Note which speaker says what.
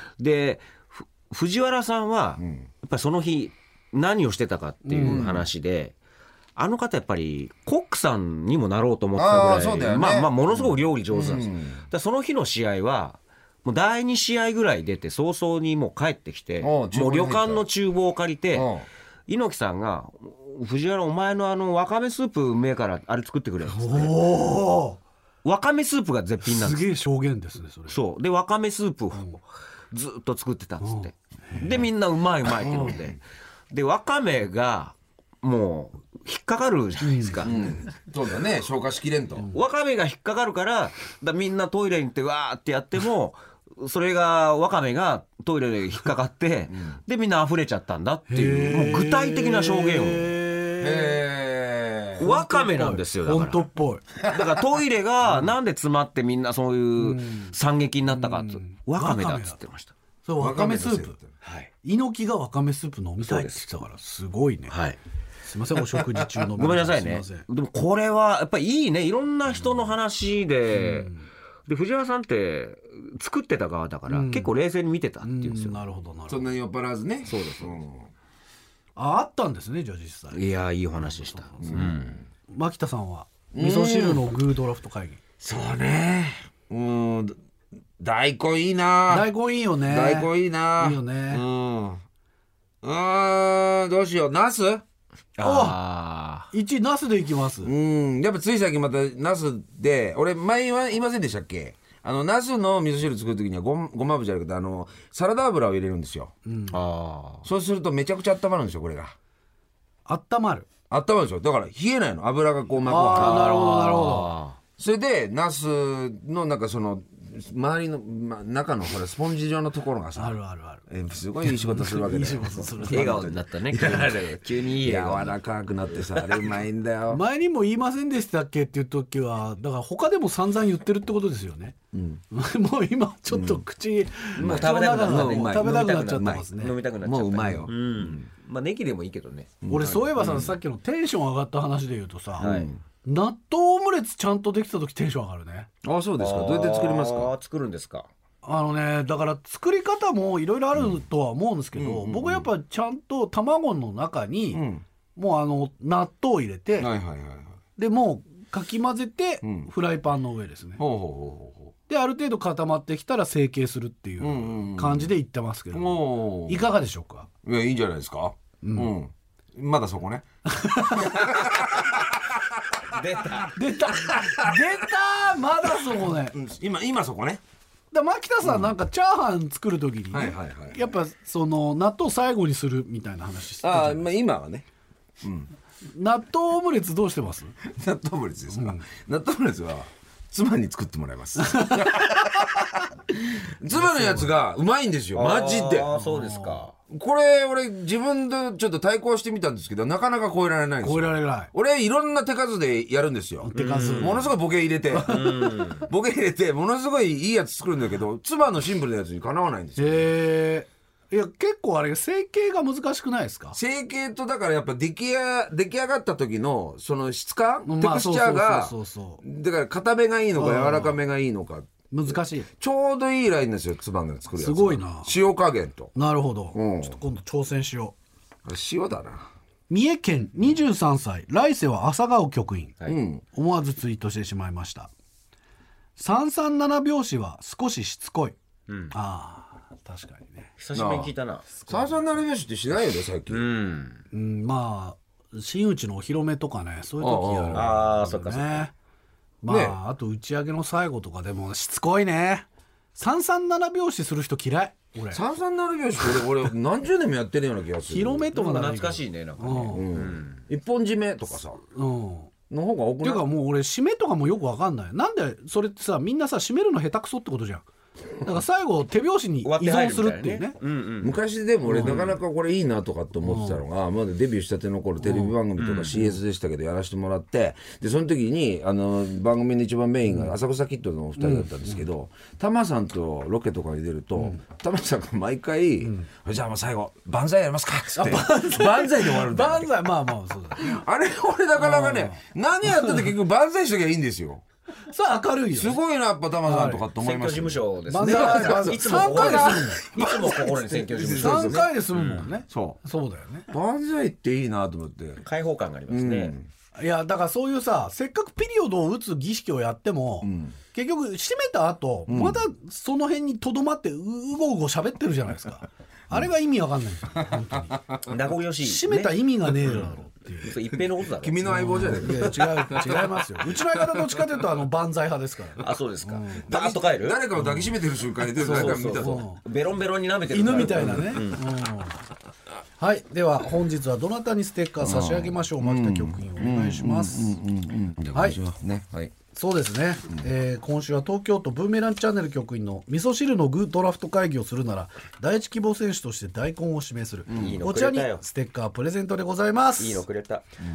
Speaker 1: でふ藤原さんは、やっぱりその日何をしてたかっていう話で、あの方やっぱりコックさんにもなろうと思って
Speaker 2: あー
Speaker 1: た
Speaker 2: そう
Speaker 1: ぐ
Speaker 2: だ
Speaker 1: ら
Speaker 2: よ
Speaker 1: い、
Speaker 2: ね
Speaker 1: まあまあものすごく料理上手なんですよ、だからその日の試合はもう第2試合ぐらい出て早々にもう帰ってきて
Speaker 2: お
Speaker 1: も
Speaker 2: う
Speaker 1: う
Speaker 2: 厨房に入
Speaker 1: 旅
Speaker 2: った
Speaker 1: 館の厨房を借りて
Speaker 2: おう
Speaker 1: 猪木さんが「藤原お前のあのわかめスープうめえからあれ作ってくれ」
Speaker 3: おお
Speaker 1: わかめスープが絶品なんです
Speaker 3: すげえ証言ですねそれ
Speaker 1: そうでわかめスープをずっと作ってたんですって、でみんなうまいうまいって飲んで、でわかめがもう引っかかるじゃないですか、
Speaker 2: そうだね消化しきれんと
Speaker 1: わかめが引っかかるからだみんなトイレに行ってわーってやってもそれがわかめがトイレで引っかかって、でみんな溢れちゃったんだっていうもう具体的な証言
Speaker 3: 言
Speaker 2: へ
Speaker 1: を
Speaker 2: え
Speaker 1: わかめなんですよだか
Speaker 3: 本
Speaker 1: ら
Speaker 3: 当っぽい
Speaker 1: だからトイレがなんで詰まってみんなそういう惨劇になったかっつわかめだっつってました。
Speaker 3: そうわかめスープ
Speaker 1: はい
Speaker 3: 猪木がわかめスープ飲みたいって言ってたからすごいね
Speaker 1: はい、
Speaker 3: すいませんお食事中の
Speaker 1: ごめんなさいね
Speaker 3: すません
Speaker 1: でもこれはやっぱりいいねいろんな人の話で,、で藤原さんって作ってた側だから、結構冷静に見てたっていうんですよ、
Speaker 3: なるほどなるほ
Speaker 2: そ
Speaker 3: ど
Speaker 2: んなに酔っ払わずねそうです
Speaker 3: ああったんですねじゃあ実際
Speaker 1: いやーいいお話でした、うん
Speaker 3: 牧田さんは味噌汁のグードラフト会議
Speaker 2: そうねうん大根いいな
Speaker 3: 大根いいよね
Speaker 2: 大根いいない
Speaker 3: いよね
Speaker 2: うんうーんどうしようナス
Speaker 1: あ
Speaker 3: 1位ナスでいきます
Speaker 2: うんやっぱつい最近またナスで俺前は言いませんでしたっけあのナスの味噌汁作る時にはごごま油じゃなくてあのサラダ油を入れるんですよ、
Speaker 1: ーあ
Speaker 2: そうするとめちゃくちゃ温まるんですよこれが
Speaker 3: あったまる
Speaker 2: 温まるんですよだから冷えないの油がこう膜を張る
Speaker 3: ああなるほどなるほど
Speaker 1: あ
Speaker 2: それでナスのなんかその周りの、ま、中のほらスポンジ状のところが
Speaker 3: あ
Speaker 2: さ
Speaker 3: るあるある
Speaker 2: えーすごいいい仕事するわけだよ
Speaker 1: 笑顔になったね急にいい
Speaker 2: 柔
Speaker 1: 笑顔
Speaker 2: らかくなってさあれうまいんだよ
Speaker 3: 前にも言いませんでしたっけっていう時はだから他でも散々言ってるってことですよね、もう今ちょっと口、
Speaker 1: もう
Speaker 3: 口の
Speaker 1: 食べたくな
Speaker 3: 中が
Speaker 1: ったね
Speaker 3: もう食べたくなっちゃってますね
Speaker 1: 飲みたくなっちゃった
Speaker 2: もううまいよ
Speaker 1: うんまあネギでもいいけどね
Speaker 3: 俺そういえばさ、さっきのテンション上がった話で言うとさ、
Speaker 1: はい
Speaker 3: 納豆オムレツちゃんとできた時テンション上がるね
Speaker 2: あそうですかどうやって作ります
Speaker 1: あ
Speaker 2: か
Speaker 1: ー作るんですか
Speaker 3: あのねだから作り方もいろいろあるとは思うんですけど、僕やっぱちゃんと卵の中に、もうあの納豆を入れて、
Speaker 2: はいはいはいはい
Speaker 3: でもうかき混ぜて、
Speaker 2: ん
Speaker 3: フライパンの上ですね
Speaker 2: ほうほうほうほうほ
Speaker 3: である程度固まってきたら整形するってい
Speaker 2: んうんうん
Speaker 3: う感じで言ってますけど、
Speaker 2: も
Speaker 3: いかがでしょ うか
Speaker 2: ういやいいんじゃないですかうん、まだそこね
Speaker 1: 出た
Speaker 3: 出た出たまだそこね
Speaker 2: 今今そこね
Speaker 3: だ牧田さんなんかチャーハン作る時にね、
Speaker 2: はいはいはい
Speaker 3: やっぱその納豆最後にするみたいな話してたじ
Speaker 2: あ
Speaker 3: ゃ
Speaker 2: あ
Speaker 3: ん
Speaker 2: まあ今はね
Speaker 3: 納豆オムレツどうして ます
Speaker 2: 納豆オムレツですか、納豆オムレツは妻に作ってもらい ます妻のやつがうまいんですよマジで
Speaker 1: あーそうですか
Speaker 2: これ俺自分でちょっと対抗してみたんですけどなかなか超えられないんです
Speaker 3: 超え
Speaker 2: よ
Speaker 3: られない
Speaker 2: 俺いろんな手数でやるんですよ
Speaker 3: 手数
Speaker 2: ものすごいボケ入れてボケ入れてものすごいいいやつ作るんだけど妻のシンプルなやつにかなわないんですよ
Speaker 3: へえいや結構あれ整形が難しくないですか
Speaker 2: 成形とだからやっぱ出来や出来上がった時のその質感、テ
Speaker 3: まあ
Speaker 2: クスチャーが
Speaker 3: そうそうそうそう
Speaker 2: だから硬めがいいのか柔らかめがいいのか
Speaker 3: 難しい
Speaker 2: ちょうどいいラインですよ、つばの作るやつ。
Speaker 3: すごいな
Speaker 2: 塩加減と。
Speaker 3: なるほど、
Speaker 2: うん
Speaker 3: ちょっと今度挑戦しよう
Speaker 2: 塩だな。
Speaker 3: 三重県23歳来世は朝顔局員、
Speaker 1: い
Speaker 2: うん。
Speaker 3: 思わずツイートしてしまいました337拍子は少ししつこい、ああ確かにね、
Speaker 1: 久しぶりに聞いたな
Speaker 2: 三三七拍子ってしないよね、最近。
Speaker 1: うん
Speaker 3: うん、まあ真打ちのお披露目とかねそういう時やる
Speaker 1: ああそっかそっか
Speaker 3: ねまあ、
Speaker 2: ね
Speaker 3: あと打ち上げの最後とかでもしつこいね337拍子する人嫌い俺
Speaker 2: 三三七拍子って俺、俺、何十年もやってるような気がする。
Speaker 3: 広めとかなら
Speaker 1: 懐か
Speaker 3: い
Speaker 1: しいねなんかね
Speaker 3: うん、
Speaker 2: 一本締めとかさ、
Speaker 3: うん、っ
Speaker 2: の方が多く
Speaker 3: ていう
Speaker 2: ない
Speaker 3: かもう俺締めとかもよくわかんないなんでそれってさみんなさ締めるの下手くそってことじゃんだから最後手拍子に依
Speaker 1: 終わって
Speaker 3: 存
Speaker 1: 入る
Speaker 3: す
Speaker 1: みた
Speaker 3: る
Speaker 1: い
Speaker 3: ってい
Speaker 1: な
Speaker 3: うね
Speaker 1: ねうんうん
Speaker 2: 昔でも俺なかなかこれいいなとかって思ってたのが、まだデビューしたての頃テレビ番組とか CS でしたけどやらせてもらってでその時にあの番組の一番メインが浅草キッドのお二人だったんですけどタマさんとロケとかに出るとタマさんが毎回「じゃあもう最後万歳やりますか」っつって万歳で終わるんだよ
Speaker 3: 万歳まあまあそうだね
Speaker 2: あれ俺なかなかね何やってて結局万歳しときゃいいんですよ
Speaker 3: それ明るいよ
Speaker 2: すごいなやっぱタマさんとかって思い
Speaker 1: 選
Speaker 2: ま
Speaker 1: 挙事
Speaker 2: したね
Speaker 1: 務所です
Speaker 3: 万
Speaker 1: ね
Speaker 3: 歳万歳
Speaker 1: いつも心
Speaker 3: 三
Speaker 1: にいつも心に選挙事務所
Speaker 3: 3回でするもんね、
Speaker 2: そ
Speaker 3: そうだよね
Speaker 2: う万歳っていいなと思って
Speaker 1: 開放感がありますね
Speaker 3: いやだからそういうさせっかくピリオドを打つ儀式をやっても、結局締めた後、まだその辺にとどまってううごうご喋ってるじゃないですか、あれが意味わかん ないんですよ本当に
Speaker 1: 名残惜しい
Speaker 3: 締
Speaker 1: ね
Speaker 3: めた意味がねえだろっていう。
Speaker 1: そう一平のことだろ
Speaker 2: 君の相棒じゃないか
Speaker 3: いや違う違いますようちの相方どっちかというとあの万歳派です から、
Speaker 1: あそうですかバーッと帰る
Speaker 2: 誰かを抱きしめてる瞬間に出てる誰か見たぞ
Speaker 1: ベロンベロンに舐めてる
Speaker 3: 犬みたいなね、うんはいでは本日はどなたにステッカー差し上げましょう牧田局員お願いします、はい
Speaker 2: ねはい
Speaker 3: そうですね、えー今週は東京都ブーメランチャンネル局員の味噌汁の具ドラフト会議をするなら第一希望選手として大根を指名する、
Speaker 1: いいの
Speaker 3: こちら
Speaker 1: く
Speaker 3: に
Speaker 1: れたよ
Speaker 3: ステッカープレゼントでございます
Speaker 1: いいのくれた